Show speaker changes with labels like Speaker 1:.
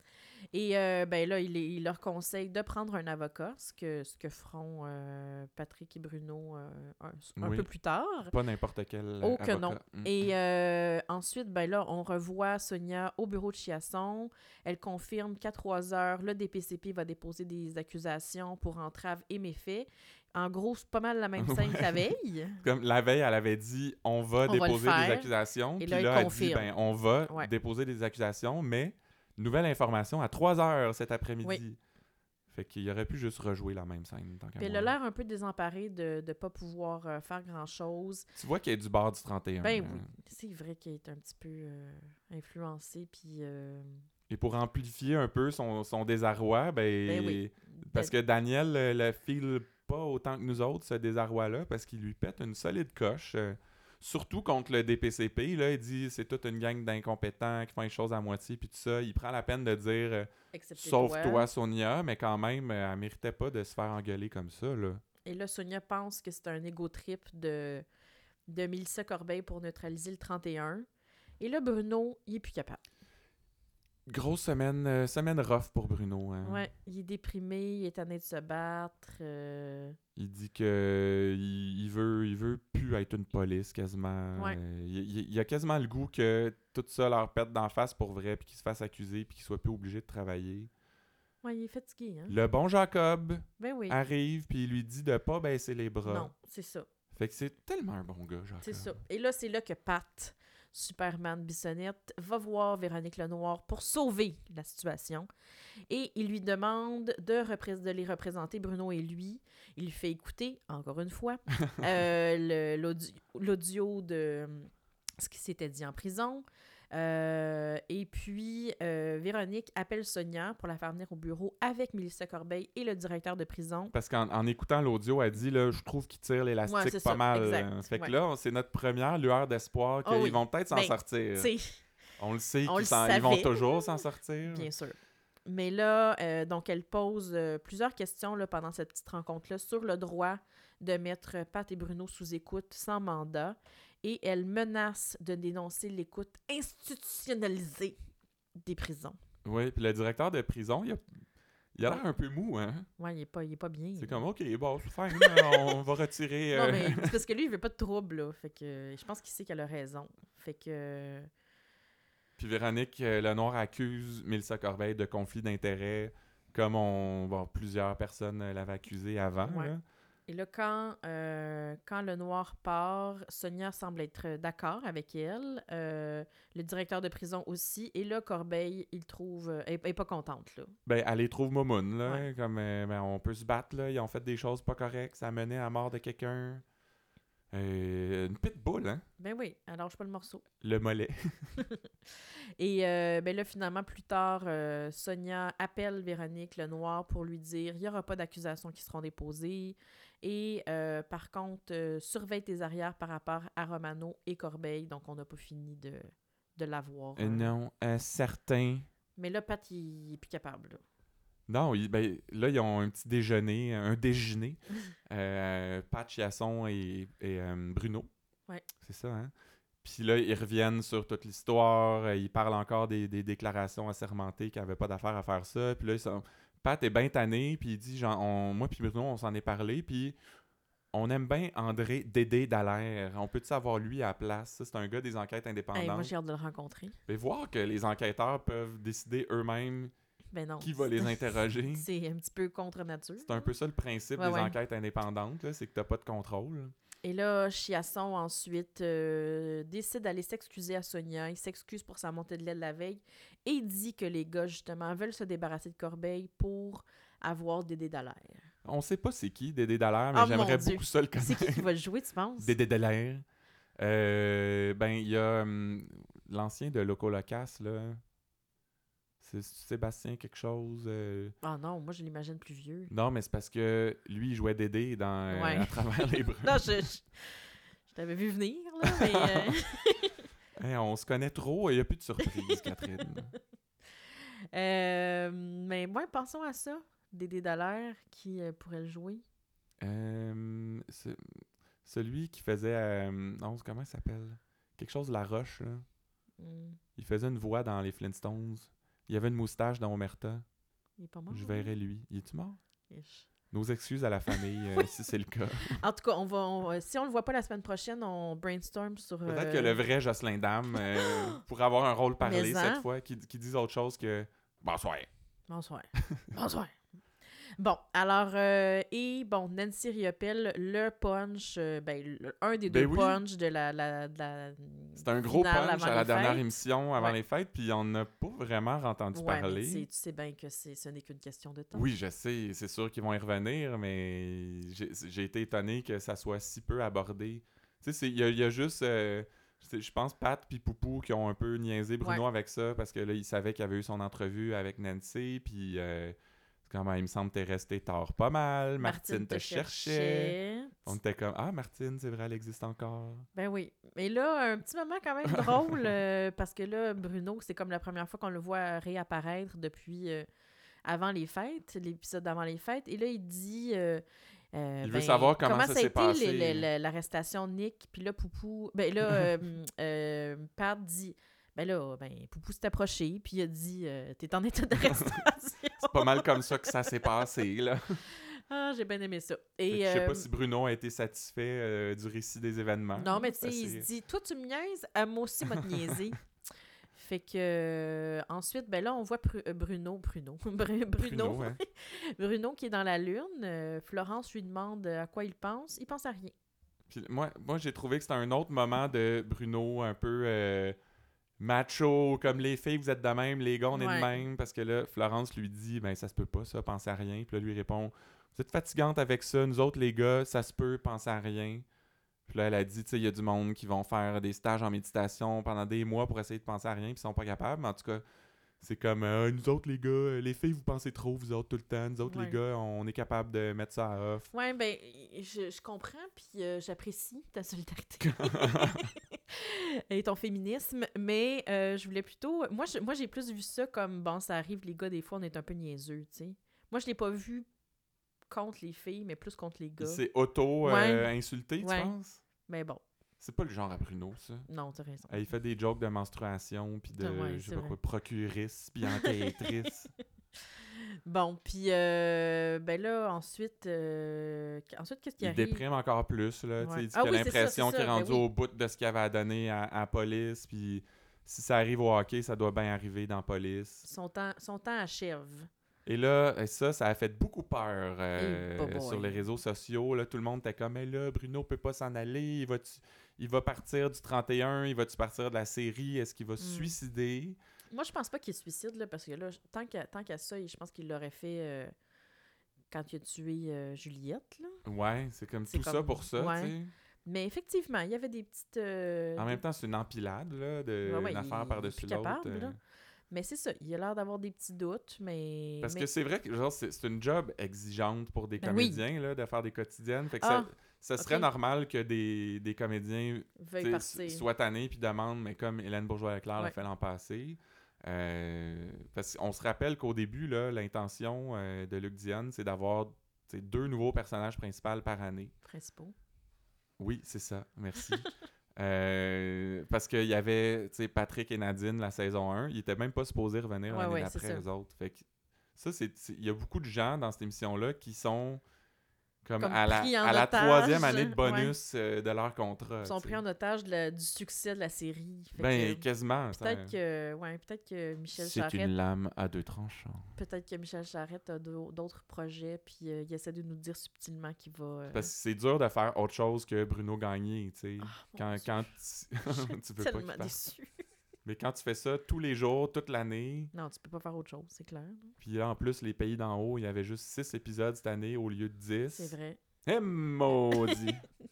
Speaker 1: Et euh, ben là, il, est- il leur conseille de prendre un avocat, ce que, ce que feront euh, Patrick et Bruno euh, un, un
Speaker 2: Oui.
Speaker 1: peu plus tard.
Speaker 2: Pas n'importe quel. euh,
Speaker 1: Oh que
Speaker 2: avocat.
Speaker 1: non.
Speaker 2: Mm.
Speaker 1: Et euh, ensuite, ben là, on revoit Sonia au bureau de Chiasson. Elle confirme qu'à 3 heures, le DPCP va déposer des accusations pour entrave et méfait. En gros, c'est pas mal la même scène que la veille.
Speaker 2: Comme la veille, elle avait dit on va
Speaker 1: euh, On va le
Speaker 2: déposer
Speaker 1: faire.
Speaker 2: des accusations.
Speaker 1: Et
Speaker 2: Puis là,
Speaker 1: là, il
Speaker 2: elle dit
Speaker 1: confirme.
Speaker 2: ben, on va
Speaker 1: Ouais.
Speaker 2: déposer des accusations, mais nouvelle information à 3 heures cet après-midi.
Speaker 1: Oui.
Speaker 2: Fait qu'il aurait pu juste rejouer la même scène. tant qu'à
Speaker 1: Puis elle
Speaker 2: moi.
Speaker 1: a l'air un peu désemparée de ne pas pouvoir euh, faire grand-chose.
Speaker 2: Tu vois qu'il est du bord du 31.
Speaker 1: Ben
Speaker 2: hein.
Speaker 1: oui, c'est vrai qu'elle est un petit peu euh, influencée, puis... euh,
Speaker 2: Et pour amplifier un peu son, son désarroi, ben,
Speaker 1: Ben oui.
Speaker 2: parce que Daniel euh, le file pas autant que nous autres, ce désarroi-là, parce qu'il lui pète une solide coche. euh, surtout contre le DPCP. Là, il dit c'est toute une gang d'incompétents qui font les choses à moitié, puis tout ça. Il prend la peine de dire. euh,
Speaker 1: Excepté
Speaker 2: Sauf toi, Sonia, mais quand même, euh, elle méritait pas de se faire engueuler comme ça, là.
Speaker 1: Et là, Sonia pense que c'est un égo trip de, de Mélissa Corbeil pour neutraliser le 31. Et là, Bruno, il est plus capable.
Speaker 2: Grosse semaine, euh, semaine rough pour Bruno. hein.
Speaker 1: Ouais, il est déprimé, il est tanné de se battre. euh,
Speaker 2: Il dit que il, il veut, il veut plus être une police quasiment.
Speaker 1: Ouais.
Speaker 2: Euh, il, il- il a quasiment le goût que tout ça leur pète d'en face pour vrai, puis qu'ils se fassent accuser, puis qu'ils soient plus obligés de travailler.
Speaker 1: Ouais, il est fatigué, hein?
Speaker 2: Le bon Jacob
Speaker 1: Ben oui.
Speaker 2: arrive, puis il lui dit de pas baisser les bras.
Speaker 1: Non, c'est ça,
Speaker 2: Fait que c'est tellement un bon gars, Jacob.
Speaker 1: c'est ça. Et là, c'est là que Pat, Superman Bissonnette, va voir Véronique Lenoir pour sauver la situation. Et il lui demande de, représ- de les représenter, Bruno et lui. Il lui fait écouter, encore une fois, euh, le- l'audi- l'audio de hum, ce qui s'était dit en prison. Euh, et puis, euh, Véronique appelle Sonia pour la faire venir au bureau avec Mélissa Corbeil et le directeur de prison.
Speaker 2: Parce qu'en en écoutant l'audio, elle dit là, je trouve qu'il tire l'élastique
Speaker 1: Ouais,
Speaker 2: pas
Speaker 1: c'est ça,
Speaker 2: mal.
Speaker 1: exact,
Speaker 2: hein. Fait que
Speaker 1: ouais.
Speaker 2: là, on- c'est notre première lueur d'espoir
Speaker 1: Ah
Speaker 2: qu'ils
Speaker 1: oui,
Speaker 2: vont peut-être s'en
Speaker 1: ben,
Speaker 2: sortir.
Speaker 1: Tu sais,
Speaker 2: On le sait
Speaker 1: on le
Speaker 2: qu'ils s'en- ils vont
Speaker 1: savait.
Speaker 2: toujours s'en sortir.
Speaker 1: Bien sûr. Mais là, euh, donc, elle pose euh, plusieurs questions là, pendant cette petite rencontre-là sur le droit de mettre euh, Pat et Bruno sous écoute sans mandat. Et elle menace de dénoncer l'écoute institutionnalisée des prisons.
Speaker 2: Oui, puis le directeur de prison, il a il a l'air un peu mou, hein?
Speaker 1: Ouais, il est pas, il est pas bien.
Speaker 2: C'est
Speaker 1: là.
Speaker 2: comme, OK, bon, c'est fine, hein, on va retirer...
Speaker 1: Mm. Non,
Speaker 2: euh,
Speaker 1: mais c'est parce que lui, il veut pas de trouble, là. Fait que euh, je pense qu'il sait qu'elle a raison. Fait que... euh,
Speaker 2: Puis Véronique euh, Lenoir accuse Mélissa Corbeil de conflit d'intérêts, comme on, bon, plusieurs personnes euh, l'avaient accusée avant.
Speaker 1: Ouais.
Speaker 2: là.
Speaker 1: Et là, quand, euh, quand le noir part, Sonia semble être euh, d'accord avec elle. euh, le directeur de prison aussi. Et là, Corbeil, il trouve. euh, elle n'est pas contente, là.
Speaker 2: Ben, elle les trouve momounes, là.
Speaker 1: Ouais.
Speaker 2: Comme, euh, ben, on peut se battre, là. Ils ont fait des choses pas correctes. Ça a mené à la mort de quelqu'un. Euh, une pitbull, hein?
Speaker 1: Ben oui, alors je pas le morceau.
Speaker 2: Le mollet.
Speaker 1: Et euh, ben là, finalement, plus tard, euh, Sonia appelle Véronique Lenoir pour lui dire il n'y aura pas d'accusations qui seront déposées. Et euh, par contre, euh, surveille tes arrières par rapport à Romano et Corbeil. Donc, on n'a pas fini de, de l'avoir. hein.
Speaker 2: Euh, non, euh, certain.
Speaker 1: Mais là, Pat, il n'est plus capable. là.
Speaker 2: Non, ils- ben, là, ils ont un petit déjeuner, un déjeuner. Euh, Pat Chiasson et, et, euh, Bruno.
Speaker 1: Ouais.
Speaker 2: C'est ça, hein? Puis là, ils reviennent sur toute l'histoire. euh, Ils parlent encore des, des déclarations assermentées qu'ils n'avaient pas d'affaire à faire ça. Puis là, ils sont- Pat est bien tanné, puis il dit, genre, on- moi puis Bruno, on s'en est parlé, puis on aime bien André Dédé Dallaire. On peut-tu avoir lui à la place? Ça, c'est un gars des enquêtes
Speaker 1: Hey, moi,
Speaker 2: indépendantes.
Speaker 1: j'ai hâte de le rencontrer.
Speaker 2: Mais voir que les enquêteurs peuvent décider eux-mêmes
Speaker 1: Ben non.
Speaker 2: qui va les interroger.
Speaker 1: C'est un petit peu contre nature.
Speaker 2: C'est un peu ça le principe
Speaker 1: Ouais,
Speaker 2: des
Speaker 1: ouais.
Speaker 2: enquêtes indépendantes, là, c'est que t'as pas de contrôle.
Speaker 1: Et là, Chiasson, ensuite, euh, décide d'aller s'excuser à Sonia. Il s'excuse pour sa montée de lait de la veille et il dit que les gars, justement, veulent se débarrasser de Corbeil pour avoir Dédé Dallaire.
Speaker 2: On sait pas c'est qui, Dédé Dallaire, mais
Speaker 1: Ah, mon
Speaker 2: j'aimerais
Speaker 1: Dieu.
Speaker 2: beaucoup ça le
Speaker 1: C'est qui qui
Speaker 2: connaître.
Speaker 1: va le jouer, tu penses?
Speaker 2: Dédé Dallaire. Euh, ben, il y a hum, l'ancien de Loco Locas, là. C'est Sébastien quelque chose. euh.
Speaker 1: Ah non, moi, je l'imagine plus vieux.
Speaker 2: Non, mais c'est parce que lui, il jouait Dédé dans, euh,
Speaker 1: Ouais.
Speaker 2: à travers les brumes.
Speaker 1: Non, je, je, je t'avais vu venir, là, mais... euh,
Speaker 2: Hey, on se connaît trop, il n'y a plus de surprise, Catherine.
Speaker 1: Euh, mais moi, pensons à ça. Dédé Dallaire qui euh, pourrait le jouer.
Speaker 2: Euh, ce- celui qui faisait. euh, non, comment il s'appelle Quelque chose de La Roche, là.
Speaker 1: Hmm,
Speaker 2: Il faisait une voix dans les Flintstones. Il avait une moustache dans Omerta.
Speaker 1: Il est pas mort.
Speaker 2: Je
Speaker 1: hein?
Speaker 2: verrai lui. Il est-tu mort
Speaker 1: Ish.
Speaker 2: Nos excuses à la famille, euh, si c'est le cas.
Speaker 1: En tout cas, on va, on- si on le voit pas la semaine prochaine, on brainstorm sur.
Speaker 2: Peut-être
Speaker 1: euh,
Speaker 2: que le vrai Jocelyn Dame euh, pourrait avoir un rôle parlé
Speaker 1: Mais hein.
Speaker 2: cette fois, qui, qui dise autre chose que Bonsoir.
Speaker 1: Bonsoir. Bonsoir. Bon, alors, euh, et bon, Nancy Riopelle, le punch, euh, ben, le- un des
Speaker 2: Ben
Speaker 1: deux
Speaker 2: oui.
Speaker 1: punchs de la. la, de la
Speaker 2: C'était un gros
Speaker 1: finale
Speaker 2: punch
Speaker 1: avant
Speaker 2: à la
Speaker 1: les
Speaker 2: dernière
Speaker 1: fêtes.
Speaker 2: émission avant
Speaker 1: Ouais.
Speaker 2: les fêtes, puis on n'a pas vraiment entendu
Speaker 1: Ouais, mais
Speaker 2: parler.
Speaker 1: tu sais- tu sais bien que c'est- ce n'est qu'une question de temps.
Speaker 2: Oui, je sais, c'est sûr qu'ils vont y revenir, mais j'ai j'ai été étonné que ça soit si peu abordé. Tu sais, c'est- il y, a- il y a juste, euh, c'est- je pense, Pat puis Poupou qui ont un peu niaisé Bruno avec ça, parce que là, ils savaient qu'il avait eu son entrevue avec Nancy, puis euh, quand même, il me semble que t'es resté tard pas mal, Martine, te, cherchait. On était comme, ah, Martine, c'est vrai, elle existe encore.
Speaker 1: Ben oui. Mais là, un petit moment quand même drôle, euh, parce que là, Bruno, c'est comme la première fois qu'on le voit réapparaître depuis euh, avant les fêtes, l'épisode d'avant les fêtes. Et là, il dit. euh, euh,
Speaker 2: Il veut savoir comment ça
Speaker 1: a
Speaker 2: s'est
Speaker 1: été
Speaker 2: passé.
Speaker 1: le- le- le- l'arrestation de Nick. Puis là, Poupou. Ben là, euh, euh, Pat dit. Ben là, ben, Poupou s'est approché, puis il a dit euh, T'es en état d'arrestation.
Speaker 2: C'est pas mal comme ça que ça s'est passé, là.
Speaker 1: ah, j'ai bien aimé ça.
Speaker 2: Fait que
Speaker 1: Et,
Speaker 2: je sais
Speaker 1: euh,
Speaker 2: pas si Bruno a été satisfait euh, du récit des événements.
Speaker 1: Non, mais tu sais,
Speaker 2: Ça,
Speaker 1: il
Speaker 2: c'est-
Speaker 1: se dit, toi, tu me niaises, à moi aussi, m'a te niaiser. Fait que, euh, ensuite, ben là, on voit Pru- euh, Bruno, Bruno, Bru- Bruno,
Speaker 2: Bruno, hein.
Speaker 1: Bruno qui est dans la lune. Euh, Florence lui demande euh, à quoi il pense. Il pense à rien.
Speaker 2: Puis moi, moi j'ai trouvé que c'était un autre moment de Bruno un peu euh, macho, comme les filles, vous êtes de même, les gars, on est
Speaker 1: Ouais.
Speaker 2: de même. Parce que là, Florence lui dit, ben ça se peut pas, ça, pense à rien. Puis là, lui répond, vous êtes fatigante avec ça, nous autres, les gars, ça se peut, pense à rien. Puis là, elle a dit, tu sais, il y a du monde qui vont faire des stages en méditation pendant des mois pour essayer de penser à rien, puis ils sont pas capables. Mais en tout cas, c'est comme, euh, nous autres, les gars, euh, les filles, vous pensez trop, vous autres, tout le temps. Nous autres,
Speaker 1: Ouais.
Speaker 2: les gars, on est capable de mettre ça à off.
Speaker 1: Ouais, ben, je, je comprends, puis euh, j'apprécie ta solidarité et ton féminisme, mais euh, je voulais plutôt. Moi, je- moi, j'ai plus vu ça comme, bon, ça arrive, les gars, des fois, on est un peu niaiseux, tu sais. Moi, je l'ai pas vu contre les filles, mais plus contre les gars.
Speaker 2: C'est auto-insulté, tu
Speaker 1: Ouais.
Speaker 2: penses?
Speaker 1: Mais bon,
Speaker 2: C'est pas le genre à Bruno, ça.
Speaker 1: non, t'as raison.
Speaker 2: Euh, Il fait des jokes de menstruation, puis de,
Speaker 1: Ah ouais,
Speaker 2: je
Speaker 1: c'est
Speaker 2: sais pas
Speaker 1: vrai.
Speaker 2: quoi, procuriste, puis enquêtrice.
Speaker 1: Bon, puis euh, ben là, ensuite, euh, qu- ensuite qu'est-ce qui
Speaker 2: il
Speaker 1: arrive?
Speaker 2: déprime encore plus, là. tu sais,
Speaker 1: Ouais.
Speaker 2: Il dit
Speaker 1: Ah
Speaker 2: qu'il
Speaker 1: oui,
Speaker 2: a
Speaker 1: c'est ça,
Speaker 2: l'impression
Speaker 1: c'est
Speaker 2: qu'il est
Speaker 1: ça, ben
Speaker 2: rendu
Speaker 1: oui.
Speaker 2: au bout de ce qu'il avait à donner à, à police, puis si ça arrive au hockey, ça doit bien arriver dans police.
Speaker 1: Son temps, son temps achève.
Speaker 2: Et là, euh, ça, ça a fait beaucoup peur euh,
Speaker 1: Eh, boy.
Speaker 2: sur les réseaux sociaux. Là, tout le monde était comme, mais là, Bruno peut pas s'en aller, il va, il va partir du 31, il va-tu partir de la série, est-ce qu'il va se
Speaker 1: Mm.
Speaker 2: suicider?
Speaker 1: Moi, je pense pas qu'il se suicide, là, parce que là, je- tant qu'à tant qu'à ça, il- je pense qu'il l'aurait fait euh, quand il a tué euh, Juliette, là.
Speaker 2: Ouais, c'est comme
Speaker 1: C'est
Speaker 2: tout ça
Speaker 1: comme-
Speaker 2: pour ça,
Speaker 1: ouais.
Speaker 2: tu sais.
Speaker 1: Mais effectivement, il y avait des petites... euh,
Speaker 2: En
Speaker 1: des-
Speaker 2: même temps, c'est une empilade, là, de,
Speaker 1: Ouais, ouais,
Speaker 2: une
Speaker 1: il- il
Speaker 2: affaire
Speaker 1: est
Speaker 2: par-dessus
Speaker 1: plus
Speaker 2: l'autre.
Speaker 1: capable,
Speaker 2: euh,
Speaker 1: là. Mais c'est ça, il a l'air d'avoir des petits doutes, mais...
Speaker 2: Parce
Speaker 1: mais-
Speaker 2: que c'est vrai que genre, c'est c'est une job exigeante pour des
Speaker 1: Ben oui.
Speaker 2: comédiens, là, de faire des quotidiennes. Fait que
Speaker 1: Ah,
Speaker 2: ça, ça
Speaker 1: ok.
Speaker 2: serait normal que des, des comédiens
Speaker 1: veuille
Speaker 2: t'sais,
Speaker 1: partir.
Speaker 2: soient tannés puis demandent, mais comme Hélène Bourgeois-Leclerc
Speaker 1: Ouais.
Speaker 2: l'a fait l'an passé. euh, parce qu'on se rappelle qu'au début, là, l'intention euh, de Luc Diane, c'est d'avoir t'sais, deux nouveaux personnages principaux par année.
Speaker 1: Principaux.
Speaker 2: Oui, c'est ça. Merci. Euh, parce qu'il y avait tu sais, Patrick et Nadine la saison 1. Ils n'étaient même pas supposés revenir
Speaker 1: Ouais,
Speaker 2: l'année
Speaker 1: ouais, c'est
Speaker 2: d'après,
Speaker 1: ça.
Speaker 2: eux autres. Fait que ça, c'est... c'est- Il y a beaucoup de gens dans cette émission-là qui sont comme,
Speaker 1: Comme
Speaker 2: à la,
Speaker 1: pris en
Speaker 2: à la
Speaker 1: otage,
Speaker 2: troisième année de
Speaker 1: ouais.
Speaker 2: bonus euh, de leur contrat.
Speaker 1: Ils sont
Speaker 2: tu sais.
Speaker 1: pris en otage de la- du succès de la série. Fait
Speaker 2: Ben,
Speaker 1: que-
Speaker 2: quasiment. ça.
Speaker 1: Peut-être que, ouais, peut-être que Michel
Speaker 2: C'est
Speaker 1: Charette
Speaker 2: une lame à deux tranchants.
Speaker 1: Peut-être que Michel Charette a d'au- d'autres projets, puis euh, il essaie de nous dire subtilement qu'il va. euh,
Speaker 2: Parce que c'est dur de faire autre chose que Bruno Gagné, tu sais.
Speaker 1: Ah, mon
Speaker 2: quand
Speaker 1: Dieu,
Speaker 2: quand
Speaker 1: je
Speaker 2: tu-
Speaker 1: suis
Speaker 2: tu veux pas qu'il
Speaker 1: tellement
Speaker 2: parte.
Speaker 1: déçue.
Speaker 2: Mais quand tu fais ça tous les jours, toute l'année,
Speaker 1: Non, tu peux pas faire autre chose, c'est clair.
Speaker 2: Puis là, en plus, les pays d'en haut, il y avait juste 6 épisodes cette année au lieu de 10.
Speaker 1: C'est vrai.
Speaker 2: Eh, maudit!